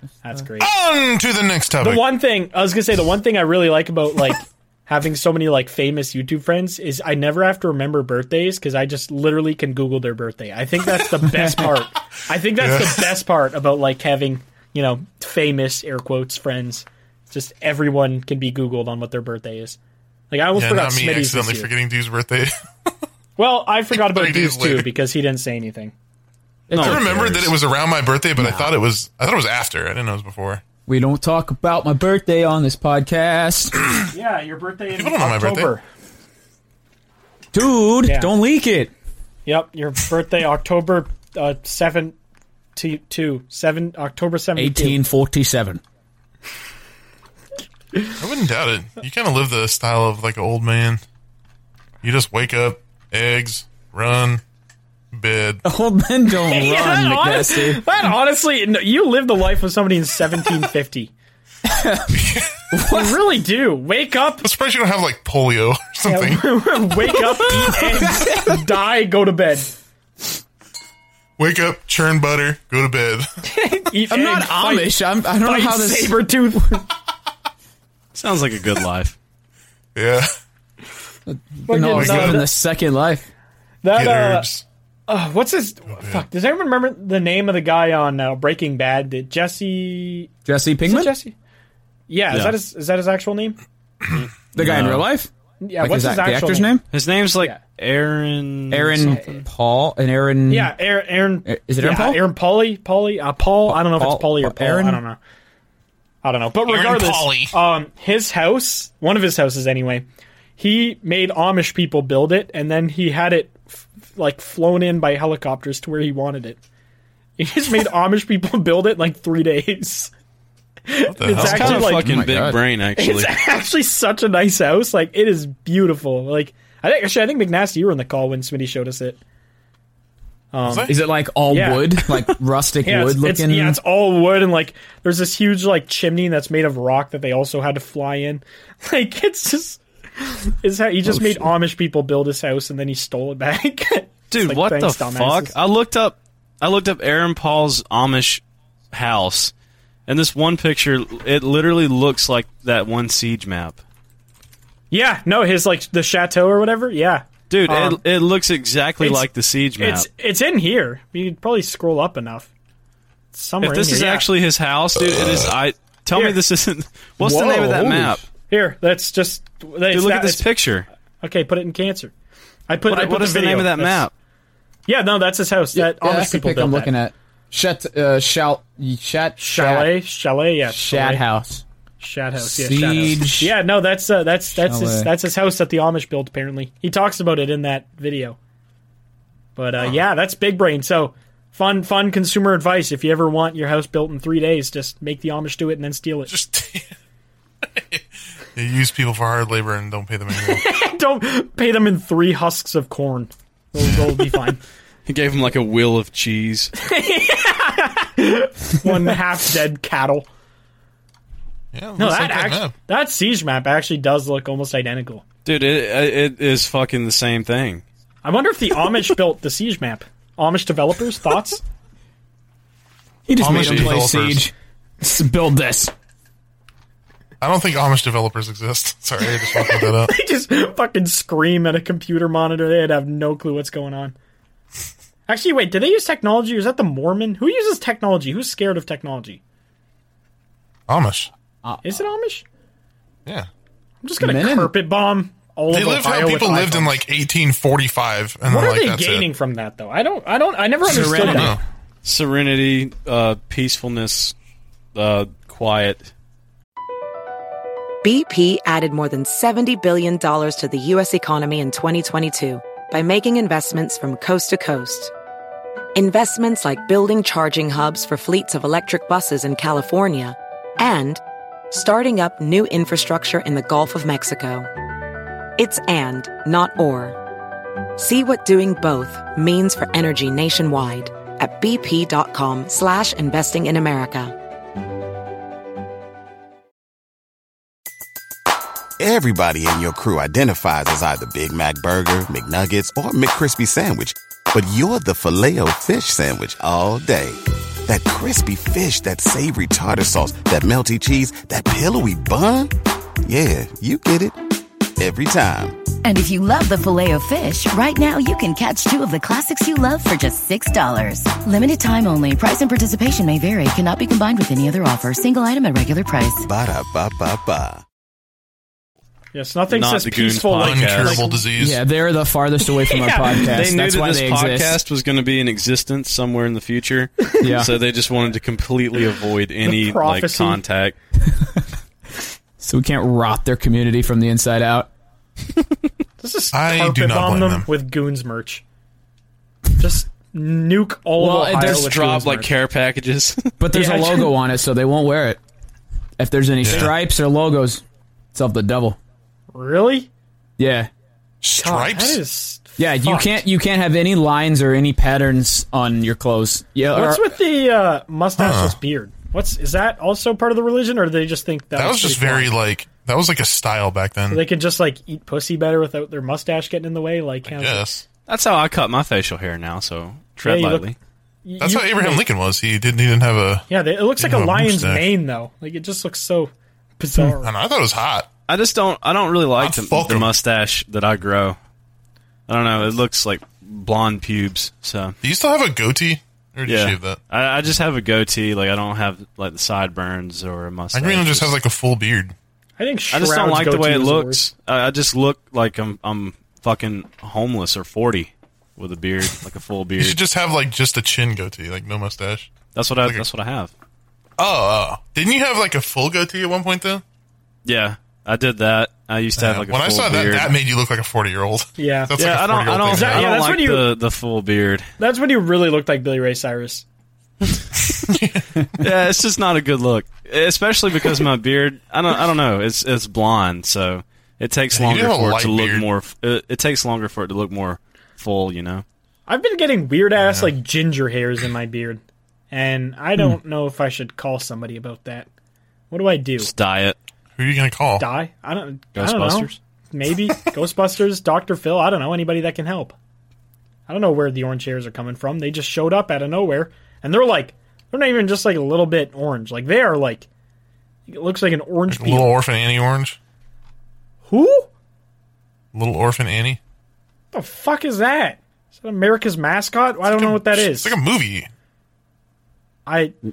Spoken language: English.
That's great. on to the next topic. The one thing I was gonna say, the one thing I really like about like having so many like famous YouTube friends is I never have to remember birthdays because I just literally can Google their birthday. I think that's the best part. I think that's the best part about like having you know famous air quotes friends. Just everyone can be Googled on what their birthday is. Like I almost yeah, forgot not me Smitty's accidentally this year. forgetting dude's birthday. Well, I forgot about Three days Deuce too later. because he didn't say anything. Oh, I remembered that cares? it was around my birthday, but I thought it was I thought it was after. I didn't know it was before. We don't talk about my birthday on this podcast, Yeah, your birthday in People don't know my birthday. October. dude. Yeah. Don't leak it. Yep, your birthday October uh, seven to two seven October seven Eighteen forty seven. I wouldn't doubt it. You kind of live the style of like an old man. You just wake up, eggs, run, bed. Oh. Old men don't run, honest- McNasty. That honestly, no, you live the life of somebody in 1750. you really do. Wake up, I'm surprised you don't have like polio or something. wake up, eat eggs, die, go to bed. Wake up, churn butter, go to bed. Eat I'm not eggs, fight- Amish. I'm, I don't know Fight how this. saber tooth. Sounds like a good life. yeah, No, Fucking- it's no, living that- the second life. That get uh, herbs. what's his? Fuck. Does anyone remember the name of the guy on uh, Breaking Bad? That Jesse? Jesse Is it Pinkman, Jesse? Yeah, Is Yeah. that his? Is that his actual name? the guy in real life. Yeah. Like, Uh, what's is his that the actual actor's name? His name's like Yeah. Aaron. Aaron Paul and Aaron. Yeah, Aaron. Aaron A- Uh, is it Aaron yeah, Paul? Aaron Pauly. Pauly. Uh, Paul. I don't know if it's Paul- Pauly or Paul- Paul. Aaron? I don't know. I don't know. But Aaron regardless, Pauly. um, his house, one of his houses anyway, he made Amish people build it, and then he had it f- like flown in by helicopters to where he wanted it. He just made Amish people build it in like three days. What the hell? It's Kind actually of like fucking Oh my big God. brain, actually. it's actually such a nice house. Like it is beautiful. Like I think actually I think McNasty you were on the call when Smitty showed us it. um, Is it like all Yeah. wood, like rustic Yeah, wood it's, it's- looking? yeah, it's all wood, and like there's this huge like chimney that's made of rock that they also had to fly in. Like it's just, it's how he just Oh, made Amish people build his house, and then he stole it back. It's Dude, like, what the thanks, fuck? dumbasses. I looked up I looked up Aaron Paul's Amish house and this one picture it literally looks like that one siege map. Yeah, no, his like the chateau or whatever. Yeah, Dude, Um, it, it looks exactly it's- like the siege map. it's it's in here. You could probably scroll up enough. It's Somewhere If this in here. is Yeah. actually his house, dude, it is I tell me Here. this isn't What's the name of that holy map? here, that's just Dude, look at this picture. Okay, put it in cancer. I put. What, I put what is the video. name of that That's- map? Yeah, no, that's his house. That Yeah, Amish that's the people pic built I'm that. looking at. Shet, uh, shalt, shat, Chalet, chalet, yeah, shat chalet. house. Shat house, yeah, Siege. Shat house. Yeah, no, that's uh, that's that's his Chalet. that's his house that the Amish built. Apparently, he talks about it in that video. But uh, yeah, that's big brain. So fun, fun consumer advice: if you ever want your house built in three days, just make the Amish do it and then steal it. Just you use people for hard labor and don't pay them anything. Don't pay them in three husks of corn; they'll, they'll be fine. He gave him like a wheel of cheese. One half dead cattle. Yeah, No, that act- that siege map actually does look almost identical. Dude, it, it is fucking the same thing. I wonder if the Amish built the siege map. Amish developers thoughts? He just Amish made him play developers. siege. S- Build this. I don't think Amish developers exist. Sorry, I just fucked that up. they just fucking scream at a computer monitor. They'd have no clue what's going on. Actually, wait, did they use technology? Or is that the Mormon? Who uses technology? Who's scared of technology? Amish. Is it Amish? Yeah. I'm just gonna Men. carpet bomb all They of lived Ohio how people with lived in iPhones. like 1845, and What then are like they that's gaining it. from that though? I don't. I don't. I never understood I Serenity. don't that. know. serenity, uh, peacefulness, uh, quiet. BP added more than $70 billion to the U.S. economy in 2022 by making investments from coast to coast. Investments like building charging hubs for fleets of electric buses in California and starting up new infrastructure in the Gulf of Mexico. It's and, not or. See what doing both means for energy nationwide at bp.com slash investing in America. Everybody in your crew identifies as either Big Mac Burger, McNuggets, or McCrispy Sandwich. But you're the filet fish Sandwich all day. That crispy fish, that savory tartar sauce, that melty cheese, that pillowy bun. Yeah, you get it. Every time. And if you love the filet of fish, right now you can catch two of the classics you love for just $6. Limited time only. Price and participation may vary. Cannot be combined with any other offer. Single item at regular price. Ba-da-ba-ba-ba. Yes, nothing Not says the Goons peaceful like podcast. Incurable disease. Yeah, they're the farthest away from our podcast. They knew That's that why this they podcast exist. was going to be in existence somewhere in the future. Yeah. So they just wanted to completely avoid any like prophecy. contact. So we can't rot their community from the inside out. Let's just I carpet do not bomb blame them, them. with goons merch. Just nuke all Well, of it Ohio does with Drop Goons like merch. care packages. But there's Yeah, a logo on it, so they won't wear it. If there's any stripes or logos, it's of the devil. really? Yeah. God, Stripes. that is Yeah, you fucked. can't you can't have any lines or any patterns on your clothes. Yeah, What's or- with the uh, mustacheless beard? What's is that also part of the religion, or do they just think that, that was just pretty very cool? like that was like a style back then. They could just like eat pussy better without their mustache getting in the way. Like, how- yes, That's how I cut my facial hair now. So tread Yeah, you look- lightly. you- that's you- how Abraham Lincoln was. He didn't. He didn't have a. Yeah, they, it looks like Yeah, a lion's mustache. Hmm. mane though. Like it just looks so I, bizarre. don't know, I thought it was hot. I just don't. I don't really like I the, fuck the 'em. mustache that I grow. I don't know. It looks like blonde pubes. So Do you still have a goatee? Or did you yeah, shave that? I, I just have a goatee. Like I don't have like the sideburns or a mustache. Agrino just has like a full beard. I think I just don't Shroud's like the goatee way it was looks. worst. I, I just look like I'm I'm fucking homeless or forty with a beard, like a full You should beard. just have like just a chin goatee, like no mustache. That's what I. a- That's what I have. Oh, oh. didn't you have like a full goatee at one point though? Yeah, I did that. I used to have like a when full I saw beard. that, that made you look like a forty-year-old. Yeah. that's yeah, I like a don't. I don't. forty-year-old thing. I Yeah, don't that's like when you- the the full beard. That's when you really looked like Billy Ray Cyrus. yeah, it's just not a good look, especially because my beard. I don't. I don't know. It's it's blonde, so it takes Yeah, you do longer have a for it to light look beard. more. It, it takes longer for it to look more full. You know. I've been getting weird ass like ginger hairs in my beard, and Hmm. I don't know if I should call somebody about that. What do I do? Just diet. Who are you gonna call? Die? I don't. I don't know. Ghostbusters? Maybe Ghostbusters, Doctor Phil. I don't know anybody that can help. I don't know where the orange hairs are coming from. They just showed up out of nowhere, and they're like, they're not even just like a little bit orange. Like they are like, it looks like an orange. Little beetle. orphan Annie Orange. Who? Little orphan Annie. The fuck is that? Is that America's mascot? I don't know what that is. It's like a movie. I